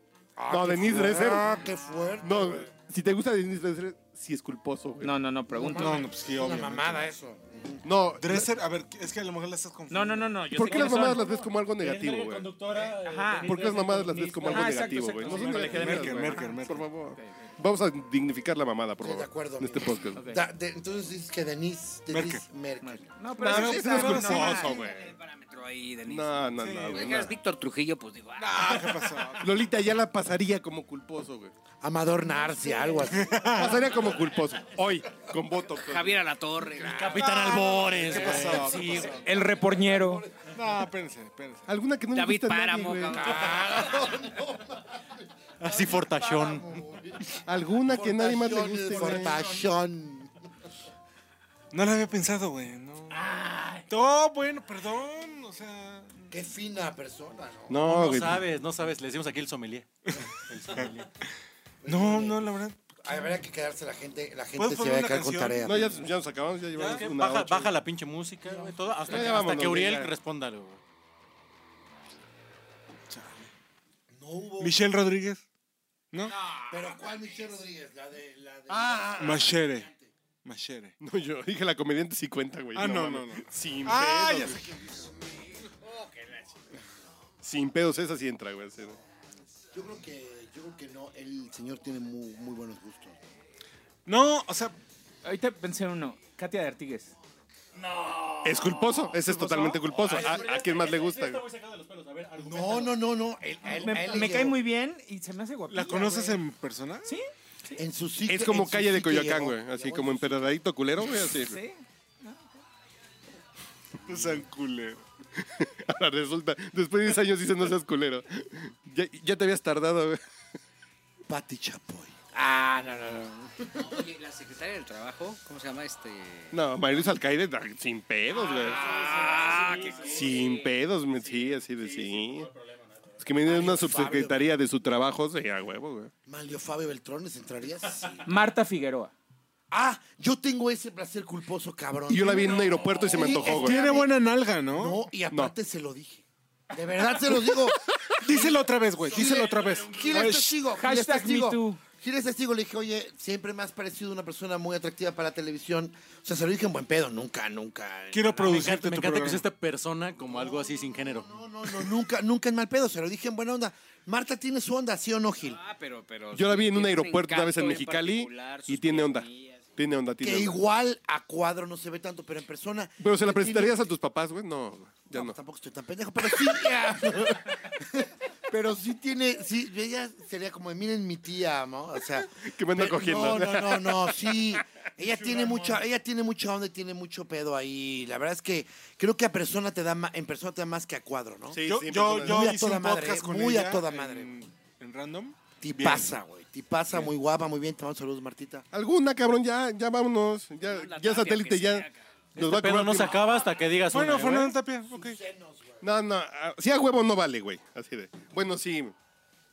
Ah, No, qué Denise fuerte. Dresser. Ah, qué fuerte. No, güey. si te gusta Denise Dresser, sí es culposo, güey. No, no, no, pregunto. No, no, pues sí, Una obvio. mamada eso. No, Dresser, a ver, es que a lo mejor la estás confundiendo. No, no, no, no. Yo ¿Por sé qué quiénes las mamadas son. las ves como algo negativo, güey? Ajá. ¿Por qué las mamadas las ves como algo Ah, exacto, negativo, exacto, güey? sí, son me alejé de Merkel, negativas, güey. Merkel, Merkel. Por favor. Vamos a dignificar la mamada, por Estoy favor. de acuerdo, En este amigo. podcast. Da- de- entonces dices que Denise, Denise Merkel. No, No, pero no, sí, ese no es no, no, culposo, güey. El parámetro ahí, Denise. No, no, Sí, no, Si güey. dijeras Víctor Trujillo, pues digo, ah, Ah, ¿qué pasó? Lolita ya la pasaría como culposo, güey. Amador Narcia, algo así. Pasaría como culposo. Hoy, con voto. Javier Alatorre. Capitán Albores, güey. pasó? Sí, ¿Qué pasó? güey. El reporñero. No, espérense, espérense. Alguna que no le David guste a nadie, Páramo, güey. cabrón. Así fortachón. Alguna que nadie más le guste, güey. Fortachón. No la había pensado, güey. No. No, bueno, perdón. O sea. Qué fina persona, ¿no? No, No güey. sabes, no sabes. Le decimos aquí el sommelier. No, no, la verdad. Habría que quedarse la gente, la gente ¿Puedo se poner va a una quedar con canción? tarea. No, ya, ya nos acabamos, ya llevamos una Baja, ocho. baja la pinche música, güey, todo, hasta, Ya, que, ya vámonos, hasta que Uriel ya. Este responda algo. güey. No hubo. Michelle Rodríguez. ¿No? Pero ¿cuál Michelle Rodríguez? La de la de Ah, Machere. Machere. No, yo dije la comediante 50, güey. Ah, no, mames. no, no. Sin Ah, pedos. ya güey. Sin pedos, esa sí entra, güey. sí. Yo creo que yo creo que no, el señor tiene muy, muy buenos gustos. No, o sea. Ahorita pensé en uno. Katia de Artigues. Es culposo, ese es totalmente culposo. ¿A, a quién más le gusta? güey? No, no, no, no. él- Ah, a él- Me, a él le me cae llegó. muy bien y se me hace guapilla. ¿La conoces güey. en persona? Sí, En su psique- Es como en su calle de psique Coyoacán, llegó- güey. Así llegó como en su- emperadito culero, güey. Así. sí. No sean culero. Ahora resulta, después de 10 años dicen no seas culero. Ya, ya te habías tardado, güey. Pati Chapoy. Ah, no, no, no. Oye, la secretaria del trabajo, ¿cómo se llama este? No, Marilis Alcaide, da- ah, sin pedos, güey. sin pedos, me- sí, así de sí. Es que me dieron una Fabio. subsecretaría de su trabajo, sí, a huevo, güey. Malio Fabio Beltrones entraría. Sí. Marta Figueroa. Ah, yo tengo ese placer culposo, cabrón. Y yo la vi en un aeropuerto y se me Sí, antojó, güey. Tiene buena nalga, ¿no? No, y aparte se lo dije. De verdad se los digo. Díselo otra vez, güey. Díselo otra vez. Gil es testigo. Gil es Hashtag testigo. me too. Gil es testigo. Le dije, oye, siempre me has parecido una persona muy atractiva para televisión. O sea, se lo dije en buen pedo. Nunca, nunca. Quiero Me producirte encanta, me tu encanta que sea este programa. esta persona como algo así sin género. No, no, no, nunca, nunca en mal pedo. Se lo dije en buena onda. Marta tiene su onda, ¿sí o no, Gil? Ah, pero, pero. Yo la vi en un tiene aeropuerto una vez en encanto Mexicali particular, sus y tiene onda. pionías. Tiene onda, tiene Que onda. igual a cuadro no se ve tanto, pero en persona. Pero se la que tiene- presentarías a tus papás, güey. No, ya No, no. Tampoco estoy tan pendejo, pero sí. Pero sí tiene, sí, yo ella sería como, de, miren mi tía, ¿no? O sea, Que me anda pe- cogiendo. No, no, no, no, sí. Ella tiene mucha, ella tiene mucha onda y tiene mucho pedo ahí. La verdad es que creo que a persona te da ma- en persona te da más que a cuadro, ¿no? yo yo, yo Muy a hice toda un podcast madre, ¿eh? con muy ella a toda en- madre. En random. Bien. Tipaza, güey. Tipaza, muy guapa, muy bien. Te mando saludos, Martita. Alguna, cabrón, ya, ya vámonos. Ya, ya satélite, ya. Nos Este pedo cobrar no se tiempo. acaba hasta que digas Bueno, una, ¿eh, güey? Fernando Tapia, ok. No, no, ah, si a huevo no vale, güey. Así de. Bueno, sí.